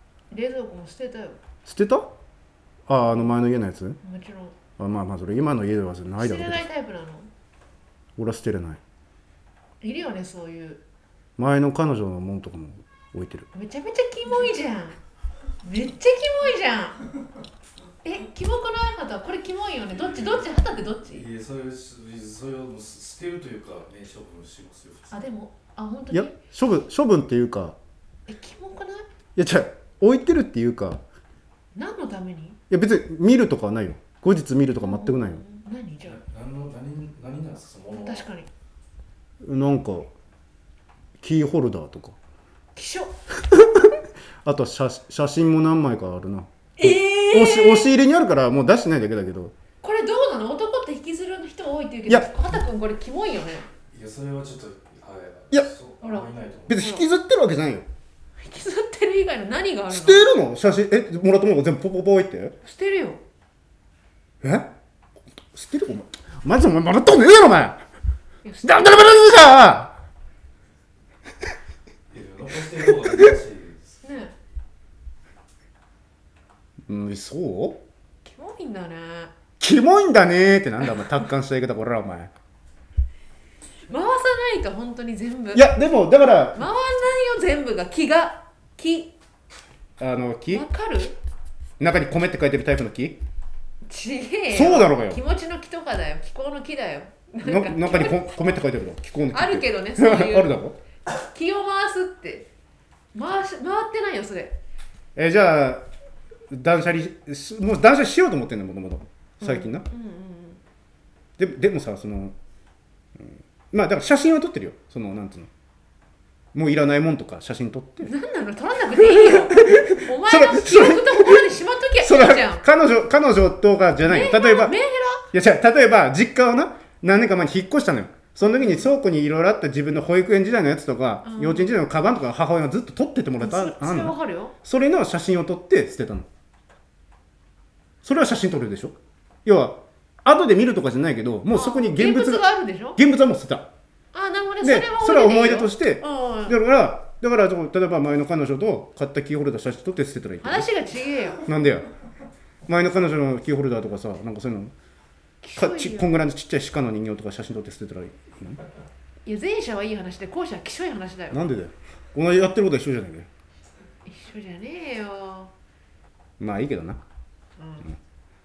冷蔵庫も捨てたよ捨てたああの前の家のやつもちろんあまあまあそれ今の家ではないだろうけ捨てれどないタイプなの俺は捨てれないいるよねそういう前の彼女のもんとかも置いてるめちゃめちゃキモいじゃんめっちゃキモいじゃんえキモくないまたこれキモいよねどっちどっち旗ってどっちいえ、それ、それを捨てるというか、ね、処分しますよ。あでもあ本当いやに処分処分っていうかえキモくないいや違う置いてるっていうか何のためにいや別に見るとかはないよ後日見るとか全くないよ何じゃ何の、何、何なんですか、そあのものは。確かになんかキーホルダーとか気象あとは写写真も何枚かあるなえ押し押し入れにあるからもう出してないだけだけどこれどうなの男って引きずる人多いって言うけいどや畑君これキモいよねいや、それはちょっと、はい。いやそう、あんまりないと思う。別に引きずってるわけじゃないよ引きずってる以外の何があるの捨てるの写真えもらったものが全部ポポポイって捨てるよえ捨てるお前マジでお前もらったことねえだろお前いや捨てダラダラダラダラいや残してる方が正しいです。ねえうんそうキモいんだねキモいんだねーってなんだお前達観した言い方これらお前回さないと本当に全部いやでもだから回んないよ全部が気が気あの木わかる中に米って書いてるタイプの木ちげえそうだろうがよ気持ちの気とかだよ気候の気だよな中にこ米って書いてあるの気候の木ってあるけどねそういうあるだろ気を回すって回し回ってないよそれえーじゃあ断捨離しもう断捨離しようと思ってんのもともと最近な、うんうんででもさその、うんまあだから写真は撮ってるよそのなんつうのもういらないもんとか写真撮ってうん何なの取らなくて いいよお前の記憶とここまでしまっときゃそれいいじゃんは彼女彼女とかじゃないよ例えばメンヘいや違う例えば実家をな何年か前に引っ越したのよその時に倉庫にいろいろあった自分の保育園時代のやつとか、うん幼稚園時代のカバンとか母親がずっと撮っててもらラったそあそんれわのかるよそれの写真を撮って捨てたのそれは写真撮るでしょ要は後で見るとかじゃないけどもうそこに現物あ現があるでしょ現物はもう捨てたあなるほどねでそそれれはは思いで出よとしてうんうんだからだから例えば前の彼女と買ったキーホルダー写真撮って捨てたらいいと思う話がちげえよなんでや前の彼女のキーホルダーとかさなんかそういうのきかしょちいこよんぐらいのちっちゃい鹿の人形とか写真撮って捨てたらいいのいや前者はいい話で後者はきしょい話だよなんでだよ同じやってることは一緒じゃないかよ一緒じゃねえよまあいいけどな、